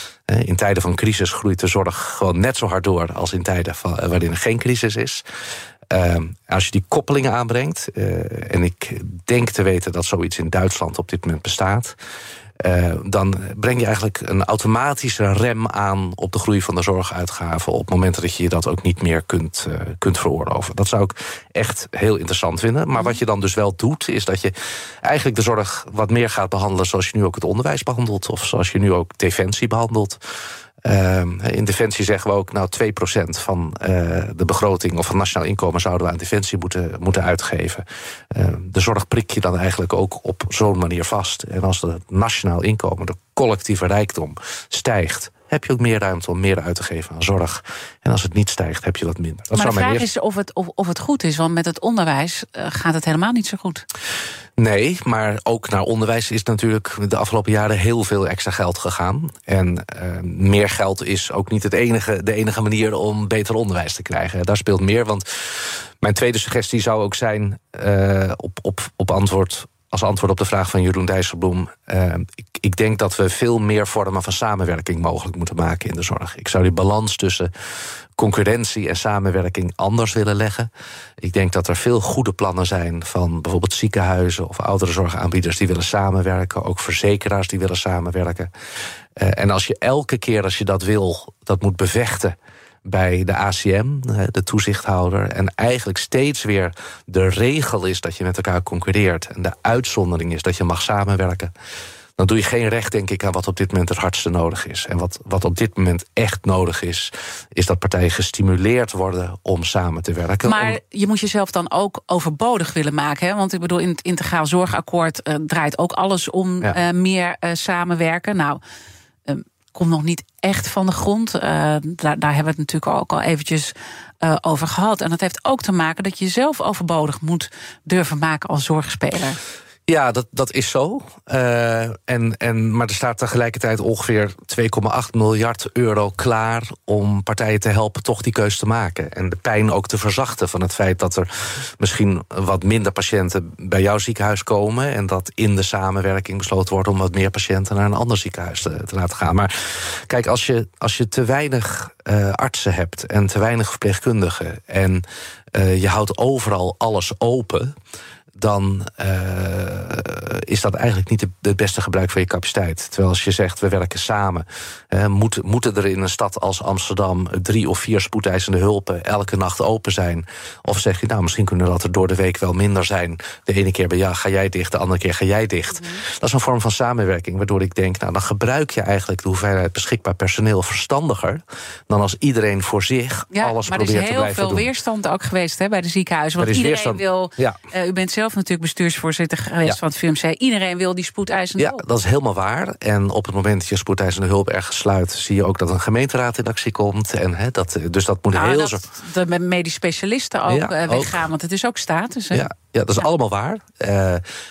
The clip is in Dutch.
In tijden van crisis groeit de zorg gewoon net zo hard door als in tijden van, waarin er geen crisis is. Uh, als je die koppelingen aanbrengt, uh, en ik denk te weten dat zoiets in Duitsland op dit moment bestaat, Uh, dan breng je eigenlijk een automatische rem aan op de groei van de zorguitgaven. op momenten dat je dat ook niet meer kunt, uh, kunt veroorloven. Dat zou ik echt heel interessant vinden. Maar wat je dan dus wel doet, is dat je eigenlijk de zorg wat meer gaat behandelen zoals je nu ook het onderwijs behandelt. of zoals je nu ook defensie behandelt. Uh, in Defensie zeggen we ook, nou 2% van uh, de begroting of van nationaal inkomen zouden we aan Defensie moeten, moeten uitgeven. Uh, de zorg prik je dan eigenlijk ook op zo'n manier vast. En als het nationaal inkomen, de collectieve rijkdom, stijgt, heb je ook meer ruimte om meer uit te geven aan zorg. En als het niet stijgt, heb je wat minder. Dat maar de vraag is of het, of, of het goed is, want met het onderwijs uh, gaat het helemaal niet zo goed. Nee, maar ook naar onderwijs is natuurlijk de afgelopen jaren heel veel extra geld gegaan. En uh, meer geld is ook niet het enige, de enige manier om beter onderwijs te krijgen. Daar speelt meer, want mijn tweede suggestie zou ook zijn uh, op, op, op antwoord als antwoord op de vraag van Jeroen Dijsselbloem. Uh, ik, ik, denk dat we veel meer vormen van samenwerking mogelijk moeten maken in de zorg. Ik zou die balans tussen concurrentie en samenwerking anders willen leggen. Ik denk dat er veel goede plannen zijn van bijvoorbeeld ziekenhuizen of ouderenzorgaanbieders die willen samenwerken, ook verzekeraars die willen samenwerken. Uh, en als je elke keer als je dat wil, dat moet bevechten bij de ACM, de toezichthouder. En eigenlijk steeds weer de regel is dat je met elkaar concurreert. En de uitzondering is dat je mag samenwerken. Dan doe je geen recht, denk ik, aan wat op dit moment het hardste nodig is. En wat, wat op dit moment echt nodig is, is dat partijen gestimuleerd worden om samen te werken. Maar je moet jezelf dan ook overbodig willen maken. Hè? Want ik bedoel, in het integraal zorgakkoord uh, draait ook alles om ja. uh, meer uh, samenwerken. Nou komt nog niet echt van de grond. Uh, daar, daar, hebben we het natuurlijk ook al eventjes uh, over gehad. En dat heeft ook te maken dat je jezelf overbodig moet durven maken als zorgspeler. Ja, dat, dat is zo. Uh, en, en, maar er staat tegelijkertijd ongeveer 2,8 miljard euro klaar om partijen te helpen toch die keus te maken. En de pijn ook te verzachten van het feit dat er misschien wat minder patiënten bij jouw ziekenhuis komen. En dat in de samenwerking besloten wordt om wat meer patiënten naar een ander ziekenhuis te, te laten gaan. Maar kijk, als je, als je te weinig uh, artsen hebt en te weinig verpleegkundigen. en uh, je houdt overal alles open dan uh, is dat eigenlijk niet het beste gebruik van je capaciteit. Terwijl als je zegt, we werken samen... Uh, moet, moeten er in een stad als Amsterdam... drie of vier spoedeisende hulpen elke nacht open zijn? Of zeg je, nou, misschien kunnen dat er door de week wel minder zijn. De ene keer bij ja, ga jij dicht, de andere keer ga jij dicht. Mm -hmm. Dat is een vorm van samenwerking, waardoor ik denk... nou, dan gebruik je eigenlijk de hoeveelheid beschikbaar personeel verstandiger... dan als iedereen voor zich ja, alles probeert te Maar blijven er is heel veel weerstand ook geweest hè, bij de ziekenhuizen. Want iedereen weerstand, wil... Ja. Uh, u bent zelf natuurlijk bestuursvoorzitter geweest ja. van het VMC. Iedereen wil die spoedeisende ja, hulp. dat is helemaal waar. En op het moment dat je spoedeisende hulp ergens sluit... zie je ook dat een gemeenteraad in actie komt. En, he, dat, dus dat moet nou, heel dat, zo... De medisch specialisten ook ja, weggaan, ook. want het is ook status. Hè? Ja, ja, dat is allemaal waar. Uh,